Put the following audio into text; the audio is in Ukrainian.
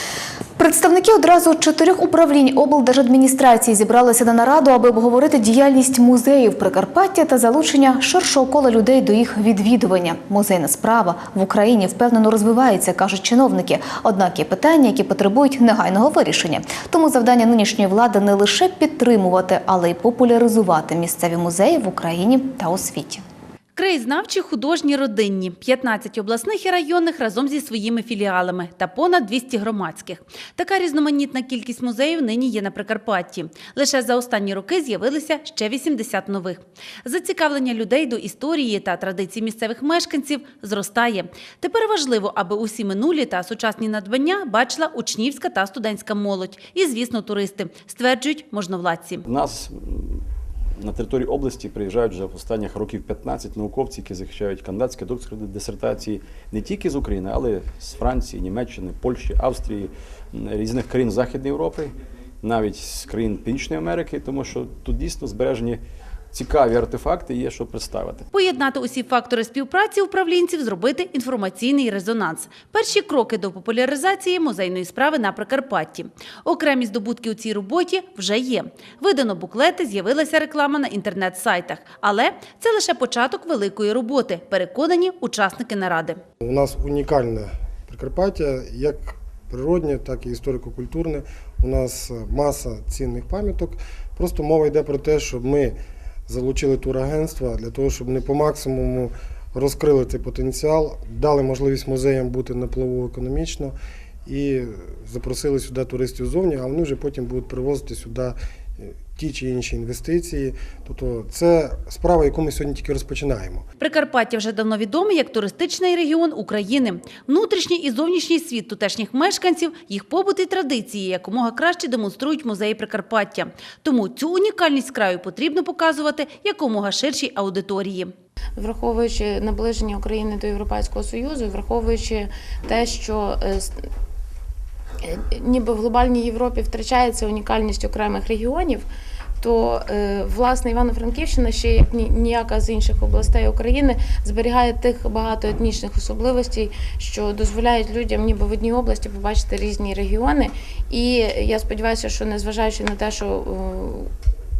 Представники одразу чотирьох управлінь облдержадміністрації зібралися на нараду, аби обговорити діяльність музеїв Прикарпаття та залучення ширшого кола людей до їх відвідування. Музейна справа в Україні впевнено розвивається, кажуть чиновники. Однак є питання, які потребують негайного вирішення. Тому завдання нинішньої влади не лише підтримувати, але й популяризувати місцеві музеї в Україні та у світі. Краєзнавчі, художні, родинні, 15 обласних і районних разом зі своїми філіалами та понад 200 громадських. Така різноманітна кількість музеїв нині є на Прикарпатті. Лише за останні роки з'явилися ще 80 нових. Зацікавлення людей до історії та традицій місцевих мешканців зростає. Тепер важливо, аби усі минулі та сучасні надбання бачила учнівська та студентська молодь. І, звісно, туристи, стверджують можновладці. У нас на території області приїжджають вже в останніх років 15 науковців, які захищають кандидатські докторські дисертації не тільки з України, але з Франції, Німеччини, Польщі, Австрії, різних країн Західної Європи, навіть з країн Північної Америки, тому що тут дійсно збережені цікаві артефакти, є що представити. Поєднати усі фактори співпраці управлінців, зробити інформаційний резонанс. Перші кроки до популяризації музейної справи на Прикарпатті. Окремі здобутки у цій роботі вже є. Видано буклети, з'явилася реклама на інтернет-сайтах. Але це лише початок великої роботи. Переконані учасники наради. У нас унікальне Прикарпаття, як природнє, так і історико-культурне. У нас маса цінних пам'яток. Просто мова йде про те, щоб ми залучили турагентства для того, щоб не по максимуму розкрили цей потенціал, дали можливість музеям бути на плаву економічно і запросили сюди туристів ззовні, а вони вже потім будуть привозити сюди ті чи інші інвестиції. Тобто це справа, яку ми сьогодні тільки розпочинаємо. Прикарпаття вже давно відоме як туристичний регіон України. Внутрішній і зовнішній світ тутешніх мешканців, їх побут і традиції якомога краще демонструють музеї Прикарпаття. Тому цю унікальність краю потрібно показувати якомога ширшій аудиторії. враховуючи наближення України до Європейського Союзу, враховуючи те, що е, ніби в глобальній Європі втрачається унікальність окремих регіонів. То е, власне Івано-Франківщина ще як ніяка з інших областей України зберігає тих багато етнічних особливостей, що дозволяють людям ніби в одній області побачити різні регіони. І я сподіваюся, що незважаючи на те, що е,